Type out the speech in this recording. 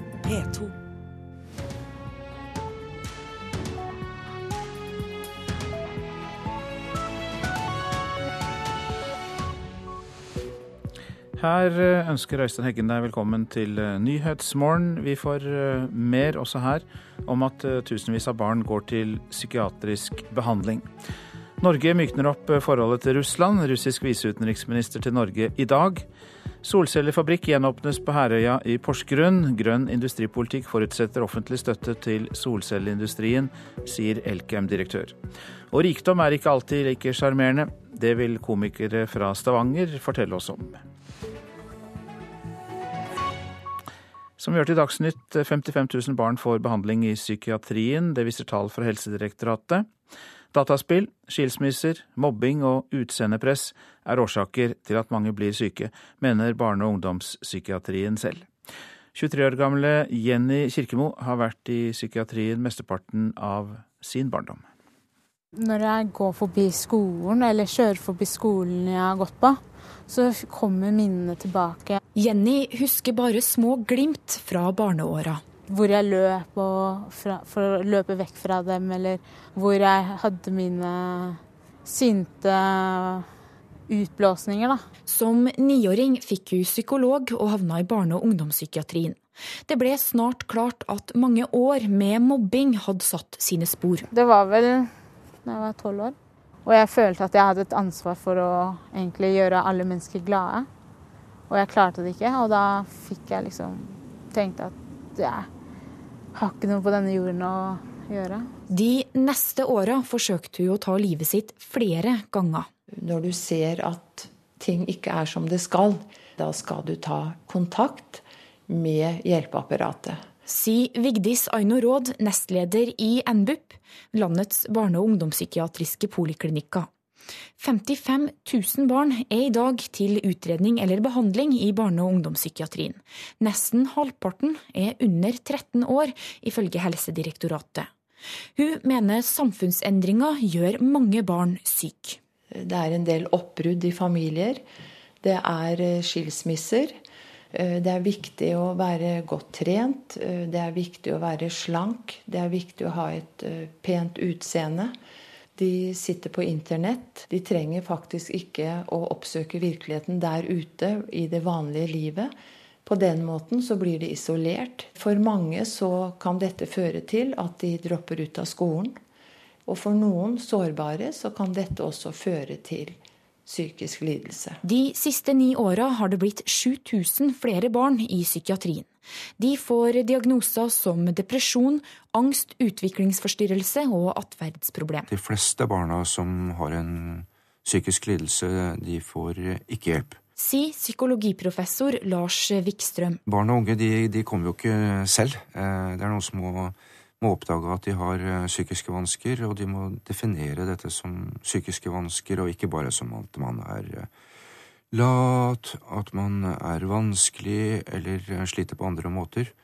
P2. Her eh, ønsker Øystein Heggen deg velkommen til eh, Nyhetsmorgen. Vi får eh, mer også her om at tusenvis av barn går til psykiatrisk behandling. Norge mykner opp forholdet til Russland. Russisk viseutenriksminister til Norge i dag. Solcellefabrikk gjenåpnes på Herøya i Porsgrunn. Grønn industripolitikk forutsetter offentlig støtte til solcelleindustrien, sier Elkem-direktør. Og rikdom er ikke alltid like sjarmerende. Det vil komikere fra Stavanger fortelle oss om. Som vi hørte i Dagsnytt, 55 000 barn får behandling i psykiatrien. Det viser tall fra Helsedirektoratet. Dataspill, skilsmisser, mobbing og utseendepress er årsaker til at mange blir syke, mener barne- og ungdomspsykiatrien selv. 23 år gamle Jenny Kirkemo har vært i psykiatrien mesteparten av sin barndom. Når jeg går forbi skolen, eller kjører forbi skolen jeg har gått på, så kommer minnene tilbake. Jenny husker bare små glimt fra barneåra. Hvor jeg løp fra, for å løpe vekk fra dem, eller hvor jeg hadde mine sinte utblåsninger. Da. Som niåring fikk hun psykolog og havna i barne- og ungdomspsykiatrien. Det ble snart klart at mange år med mobbing hadde satt sine spor. Det var vel da jeg var tolv år. Og jeg følte at jeg hadde et ansvar for å egentlig gjøre alle mennesker glade. Og jeg klarte det ikke, og da fikk jeg liksom tenkt at jeg har ikke noe på denne jorden å gjøre. De neste åra forsøkte hun å ta livet sitt flere ganger. Når du ser at ting ikke er som det skal, da skal du ta kontakt med hjelpeapparatet sier Vigdis Aino Råd, nestleder i NBUP, landets barne- og ungdomspsykiatriske poliklinikker. 55 000 barn er i dag til utredning eller behandling i barne- og ungdomspsykiatrien. Nesten halvparten er under 13 år, ifølge Helsedirektoratet. Hun mener samfunnsendringa gjør mange barn syke. Det er en del oppbrudd i familier. Det er skilsmisser. Eh, det er viktig å være godt trent. Eh, det er viktig å være slank. Det er viktig å ha et eh, pent utseende. De sitter på internett. De trenger faktisk ikke å oppsøke virkeligheten der ute i det vanlige livet. På den måten så blir de isolert. For mange så kan dette føre til at de dropper ut av skolen. Og for noen sårbare så kan dette også føre til psykisk lidelse. De siste ni åra har det blitt 7000 flere barn i psykiatrien. De får diagnoser som depresjon, angst, utviklingsforstyrrelse og atferdsproblem. De fleste barna som har en psykisk lidelse, de får ikke hjelp. Sier psykologiprofessor Lars Wikstrøm. Barn og unge de, de kommer jo ikke selv. Eh, det er noen som må må oppdage at de har eh, psykiske vansker, og de må definere dette som psykiske vansker, og ikke bare som at man er eh, lat, at man er vanskelig eller eh, sliter på andre måter.